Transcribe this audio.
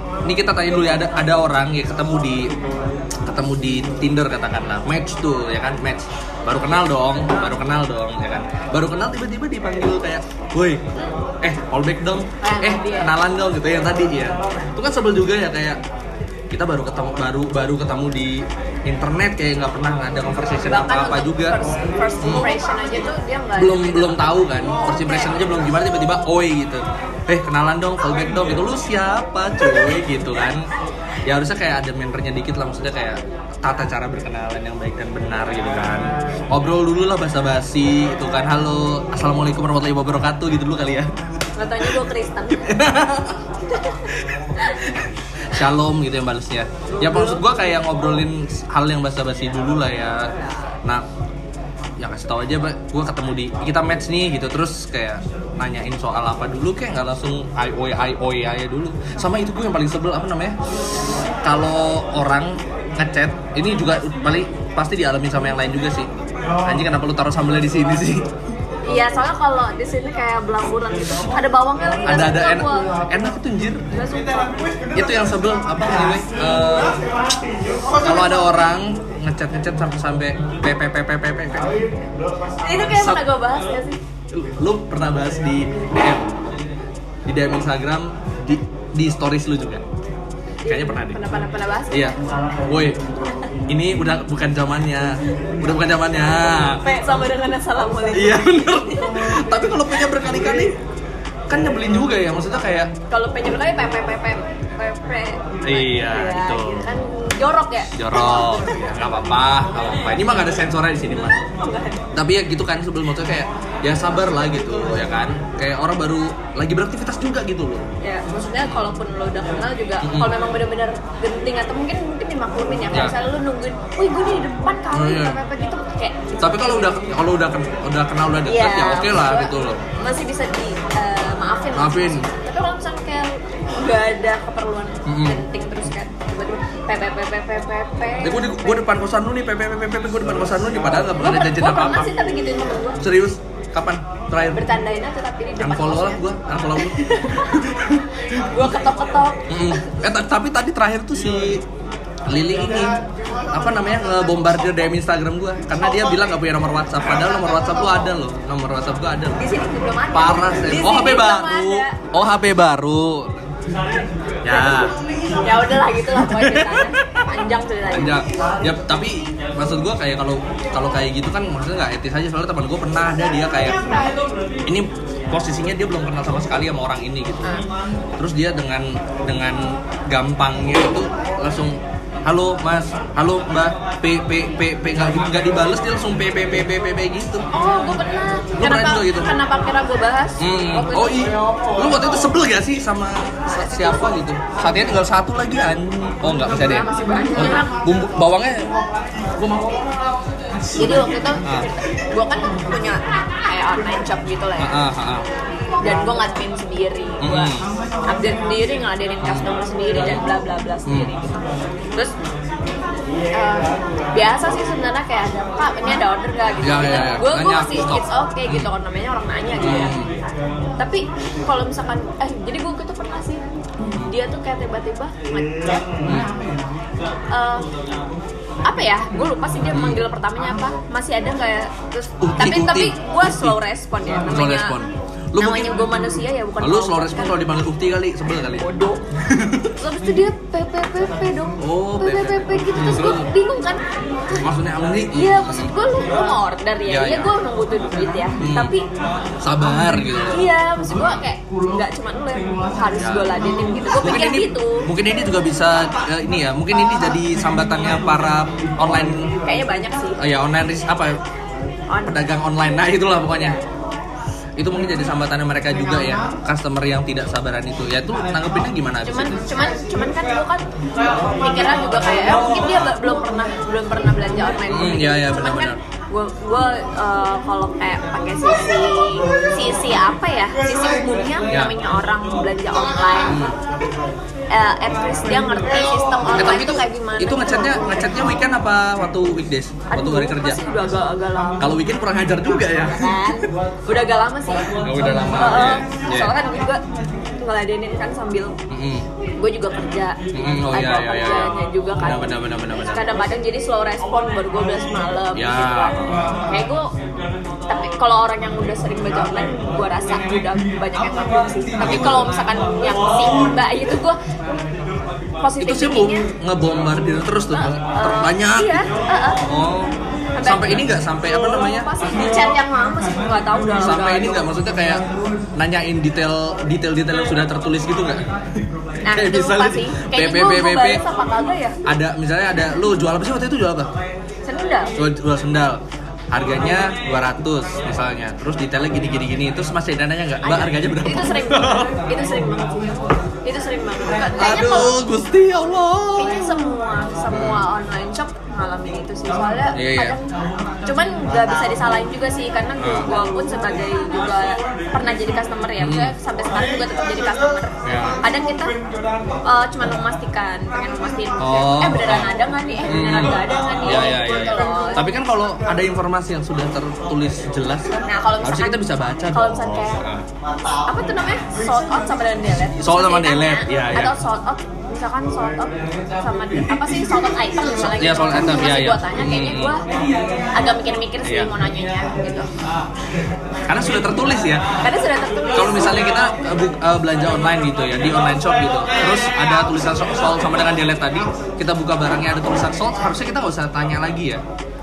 Ini kita tanya dulu ya, ada, ada orang ya ketemu di ketemu di Tinder katakanlah match tuh ya kan match baru kenal dong baru kenal dong ya kan baru kenal tiba-tiba dipanggil kayak woi eh call back dong eh kenalan dong gitu yang tadi ya itu kan sebel juga ya kayak kita baru ketemu baru baru ketemu di internet kayak nggak pernah ada conversation apa apa untuk juga first, first Hmm. impression aja tuh dia nggak belum belum tahu kan first impression aja belum gimana tiba-tiba oi gitu eh kenalan dong callback dong gitu lu siapa cuy gitu kan ya harusnya kayak ada mannernya dikit lah maksudnya kayak tata cara berkenalan yang baik dan benar gitu kan ngobrol dulu lah basa-basi gitu kan halo assalamualaikum warahmatullahi wabarakatuh gitu dulu kali ya nggak tanya gue Kristen Shalom gitu yang balesnya. Ya maksud gua kayak ngobrolin hal yang basa-basi dulu lah ya. Nah, ya kasih tahu aja, Pak. Gua ketemu di kita match nih gitu terus kayak nanyain soal apa dulu kayak nggak langsung IOI IOI aja dulu. Sama itu gue yang paling sebel apa namanya? Kalau orang ngechat, ini juga paling pasti dialami sama yang lain juga sih. Anjing kenapa lu taruh sambelnya di sini sih? Iya, soalnya kalau di sini kayak belamburan gitu. Ada bawangnya lagi. nggak Ada ada suka enak gua. enak itu anjir. Nggak suka. itu yang sebelum apa anyway, eh, kalau ada orang ngechat ngechat sampai sampai pppppp Itu kayak Sat- pernah gue bahas ya sih. lu pernah bahas di DM di DM Instagram di di stories lu juga kayaknya pernah deh Pernah pernah pernah bahas. iya woi ini udah bukan zamannya udah bukan zamannya Kayak sama dengan assalamualaikum. iya bener tapi kalau punya berkali-kali kan nyebelin juga ya maksudnya kayak Kalau pengen tapi pem pem pem pem pem pem. Iya, Ya, itu. gitu Kan jorok ya. jorok ya nggak apa-apa nggak apa-apa ini mah nggak ada sensornya di sini mah Oh, nggak ada. tapi ya gitu kan sebelum motor kayak ya sabar lah gitu ya kan kayak orang baru lagi beraktivitas juga gitu loh ya maksudnya kalaupun lo udah kenal juga Mm-mm. kalau memang benar-benar genting atau mungkin mungkin dimaklumin ya Ya. kalau misalnya lo nungguin wih gue nih di depan kali Iya. apa apa gitu kayak tapi kalau udah kalau udah ken- udah kenal udah deket ya oke lah maksud gua gitu loh Iya. masih bisa di eh, maafin lah. Maafin. tapi kalau misalnya kayak nggak ada keperluan Mm-mm. genting terus kan tiba-tiba PPPPPPP ya gue di gue depan kosan lu nih PPPPP gue depan kosan lu nih padahal nggak pernah ada janji apa apa pernah sih tapi gituin temen gue serius kapan terakhir bertandain aja tapi di depan unfollow lah kosnya. gue unfollow lu gue ketok-ketok Mm-mm. eh ta- tapi tadi terakhir tuh si Lili ini apa namanya ngebombardir DM Instagram gue karena dia bilang nggak punya nomor WhatsApp padahal nomor WhatsApp lu ada loh nomor WhatsApp gue ada loh di sini belum ada Parah sih. Di sini Oh HP belum baru. ada. Oh HP baru. Ya. ya udahlah gitu lah pokoknya ceritanya. panjang ceritanya Anjak. Ya tapi maksud gua kayak kalau kalau kayak gitu kan maksudnya nggak etis aja soalnya teman gua pernah ada dia kayak ini posisinya dia belum kenal sama sekali sama orang ini gitu. Ah. Terus dia dengan dengan gampangnya itu langsung halo mas, halo mbak, p p p p nggak nggak dibales dia langsung p p p p p, p gitu. oh gue pernah Lu pernah juga gitu? kenapa kira gue bahas Hmm. Waktu Oh itu- iya, lu waktu itu sebel gak sih sama sa- siapa gitu? Saatnya tinggal satu lagi kan? Oh nggak bisa deh. Masih banyak. Oh, Bumbu bawangnya, gua mau. jadi waktu itu Ah. gue kan punya kayak online shop gitu lah ya Ah, ah, ah. dan gue ngadmin sendiri gue Mm-hmm. update sendiri ngeladenin customer sendiri dan bla bla bla sendiri Mm. gitu terus eh, biasa sih sebenarnya kayak ada pak ini ada order gak gitu Ya, ya, ya. gue gue Nanya, masih stop. Mm-hmm. it's okay gitu orang namanya orang nanya gitu ya tapi kalau misalkan eh jadi gue tuh pernah sih Mm-hmm. dia tuh kayak tiba-tiba ngechat Hmm. eh, apa ya gue lupa sih dia manggil pertamanya apa masih ada nggak ya terus Oh, Uti, tapi uti. tapi gue slow respon ya namanya Slow respon. Lu namanya mungkin- gue manusia ya bukan Lu slow robot, respon kan? kalau dipanggil ukti kali, sebel kali. bodoh terus abis itu dia PPPP dong Oh, PPPP gitu terus gue Terus? bingung kan Maksudnya Amri, Iya, maksud gue lu, lu mau order Iya, ya, iya. iya gue emang butuh duit ya Hmm. Tapi, sabar gitu. iya maksud gue kayak nggak cuma lu yang harus gue ladenin gitu Gue Mungkin pikir ini, gitu mungkin ini juga bisa eh, ini ya. Mungkin ini jadi sambatannya para online, Kayaknya banyak sih eh, ya online ris- apa? On. pedagang online nah itulah pokoknya itu mungkin jadi sambatannya mereka juga ya customer yang tidak sabaran itu ya itu tanggepinnya gimana abis cuman itu? cuman cuman kan lu kan mikirnya juga kayak eh, mungkin dia ba- belum pernah belum pernah belanja online Hmm, iya, iya, cuman kan benar-benar. gue gue kalau kayak pakai sisi sisi apa ya sisi umumnya Ya. namanya orang belanja online Hmm. Eh, at least dia ngerti Eh, sistem online Ya, tapi itu itu kayak gimana itu ngechatnya ngechatnya weekend apa waktu weekdays waktu Aduh, hari kerja masih udah agak agak lama kalau weekend kurang ajar juga ya kan udah agak lama sih Oh, udah lama, Heeh. iya. soalnya kan gue juga ngeladenin kan sambil Mm-mm. gue juga kerja Mm-mm, oh iya ada iya iya kerjanya juga kan benar benar benar benar kadang-kadang jadi slow respon baru gue udah semalam Ya. gitu kan. kayak gue tapi kalau orang yang udah sering baca online gue rasa udah banyak yang ngerti sih tapi kalau misalkan yang si mbak itu gue itu positif sih bom ngebombardir terus tuh terbanyak iya gitu. heeh. oh sampai ini nggak sampai apa namanya pasti di chat yang lama sih nggak tahu udah sampai udah- ini nggak maksudnya kayak nanyain detail detail detail yang sudah tertulis gitu nggak nah Kayak gitu. itu lupa misalnya sih PP, kayaknya gue mau PP. balas apa kagak ya ada misalnya ada lu jual apa sih waktu itu jual apa sendal jual, jual sendal harganya 200 misalnya terus detailnya gini gini gini terus masih ada nanya nggak mbak harganya berapa itu sering banget itu sering banget itu sering banget kayaknya kalau aduh gusti ya allah kayaknya semua semua online shop mengalami itu sih soalnya Iya, iya. kadang cuman nggak bisa disalahin juga sih karena gue, Hmm. gue pun sebagai juga pernah jadi customer ya gue Hmm. sampai sekarang juga tetap jadi customer Iya. kadang kita eh, cuman memastikan pengen memastikan Oh. eh beneran ada nggak nih eh beneran nggak ada nggak nih Hmm. ya, ya, ya, Gitu ya. loh. tapi kan kalau ada informasi yang sudah tertulis jelas kan Nah, kalau harusnya misalkan- kita bisa baca kalau dong. misalkan kayak- apa tuh namanya sold out sama dengan delete Sold sama Ceritanya. delete, iya, iya. atau sold out misalkan sold out sama apa sih sold out item misalnya Iya, sold item, iya, iya. gue tanya kayaknya Hmm. gue agak mikir-mikir sih Iya. mau nanyanya gitu karena sudah tertulis ya karena sudah tertulis kalau misalnya kita eh, bu- eh, belanja online gitu ya di online shop gitu terus ada tulisan so- sold sama dengan delete tadi kita buka barangnya ada tulisan sold harusnya kita nggak usah tanya lagi ya